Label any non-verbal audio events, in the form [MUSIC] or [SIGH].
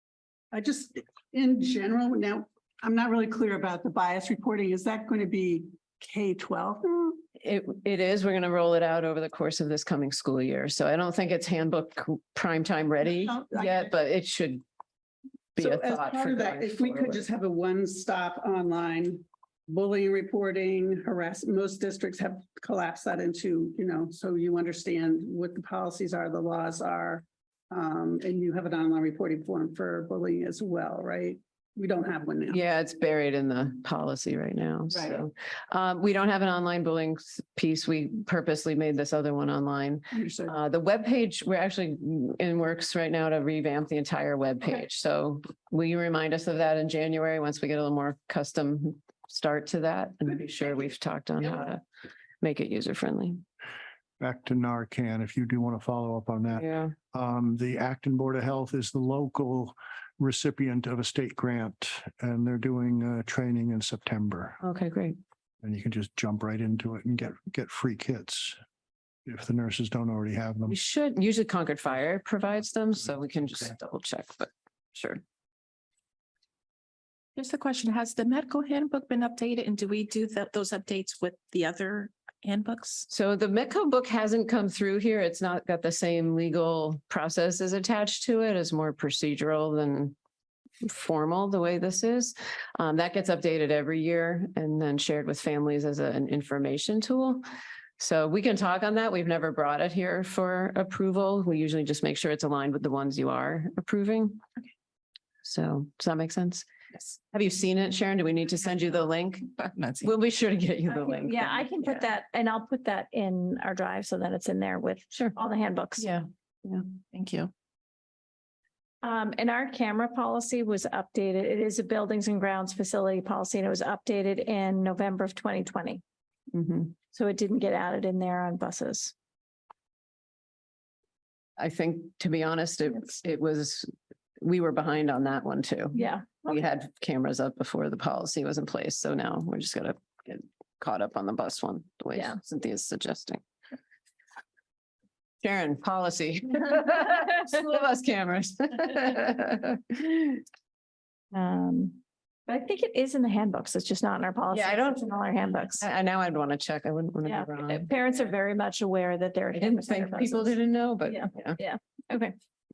I just, in general, now, I'm not really clear about the bias reporting. Is that going to be K twelve? It, it is, we're gonna roll it out over the course of this coming school year, so I don't think it's handbook prime time ready Oh, I- yet, but it should be So a as thought part for of that, going if we could forward. just have a one-stop online bullying reporting, harass, most districts have collapsed that into, you know, so you understand what the policies are, the laws are. Um, and you have an online reporting form for bullying as well, right? We don't have one now. Yeah, it's buried in the policy right now, so. Um, we don't have an online bullying s- piece. We purposely made this other one online. Understood. Uh, the webpage, we're actually in works right now to revamp the entire webpage. So will you remind us of that in January, once we get a little more custom start to that? And be sure we've talked on how to make it user friendly. Back to Narcan, if you do want to follow up on that. Yeah. Um, the Acton Board of Health is the local recipient of a state grant and they're doing uh training in September. Okay, great. And you can just jump right into it and get, get free kits if the nurses don't already have them. We should, usually Concord Fire provides them, so we can just Okay. double check, but sure. Here's the question. Has the medical handbook been updated and do we do that, those updates with the other handbooks? So the Metco book hasn't come through here. It's not got the same legal processes attached to it. It's more procedural than formal, the way this is. Um, that gets updated every year and then shared with families as a- an information tool. So we can talk on that. We've never brought it here for approval. We usually just make sure it's aligned with the ones you are approving. So does that make sense? Yes. Have you seen it, Sharon? Do we need to send you the link? Not We'll be sure to get you the I can- link. Yeah, then. I can put Yeah. that and I'll put that in our drive so that it's in there with Sure. all the handbooks. Yeah. Thank you. Um, and our camera policy was updated. It is a buildings and grounds facility policy and it was updated in November of twenty twenty. Mhm. So it didn't get added in there on buses. I think, to be honest, it, Yes. it was, we were behind on that one too. Yeah. We had cameras up before the policy was in place, so now we're just gonna get caught up on the bus one, the way Yeah. Cynthia's suggesting. Sharon, [LAUGHS] policy. School bus cameras. [LAUGHS] Um, but I think it is in the handbooks. It's just not in our policy. I don't- It's in all our handbooks. I, I now I'd want to check. I wouldn't want Yeah, to be wrong. parents are very much aware that there. are I didn't cameras on think their people buses. didn't know, but Yeah. yeah. Okay.